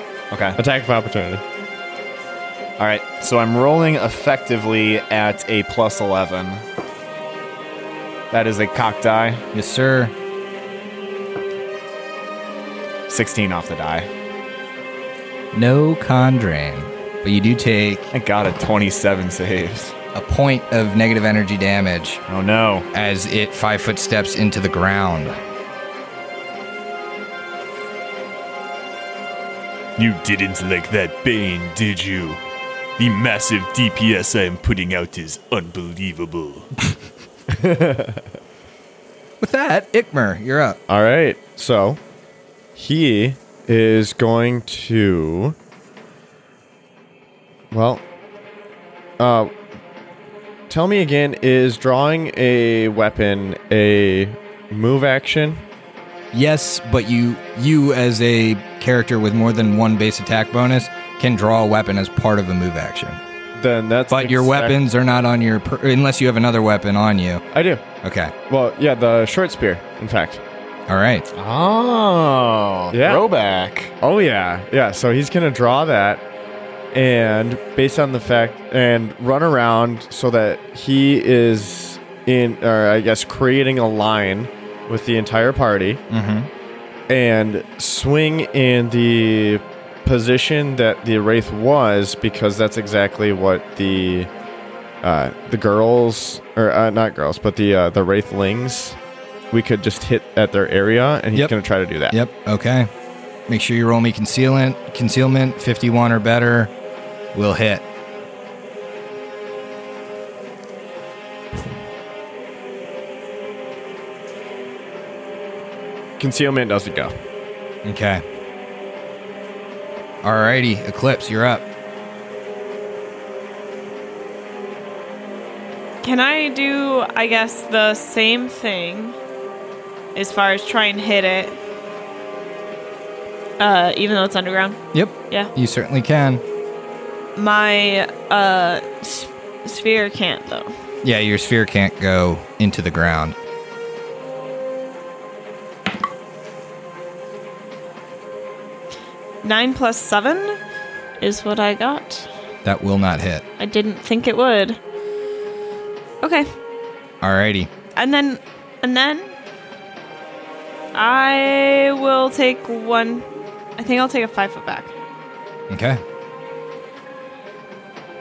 Okay. attack of opportunity. All right, so I'm rolling effectively at a plus 11. That is a cocked die, Yes, sir. 16 off the die. No Condrain. But you do take I got a 27 saves. a point of negative energy damage Oh no. as it five foot steps into the ground. You didn't like that Bane, did you? The massive DPS I am putting out is unbelievable. With that, Ikmer, you're up. All right. So he is going to. Well, uh, tell me again. Is drawing a weapon a move action? Yes, but you you as a character with more than one base attack bonus can draw a weapon as part of a move action. Then that's. But your exact- weapons are not on your per- unless you have another weapon on you. I do. Okay. Well, yeah, the short spear. In fact. All right. Oh. Yeah. Throwback. Oh yeah, yeah. So he's gonna draw that, and based on the fact and run around so that he is in or I guess creating a line with the entire party Mm-hmm. and swing in the position that the wraith was because that's exactly what the uh, the girls or uh, not girls but the uh, the wraithlings we could just hit at their area and he's Yep. gonna try to do that Yep. Okay. Make sure you roll me concealment. Concealment 51 or better will hit. concealment doesn't go Okay. Alrighty, Eclipse, you're up. Can I do, I guess, the same thing as far as try and hit it? Uh, even though it's underground? Yep. Yeah. You certainly can. My uh, s- sphere can't, though. Yeah, your sphere can't go into the ground. Nine plus seven is what I got. That will not hit. I didn't think it would. Okay. Alrighty. And then, and then, I will take one. I think I'll take a five foot back. Okay.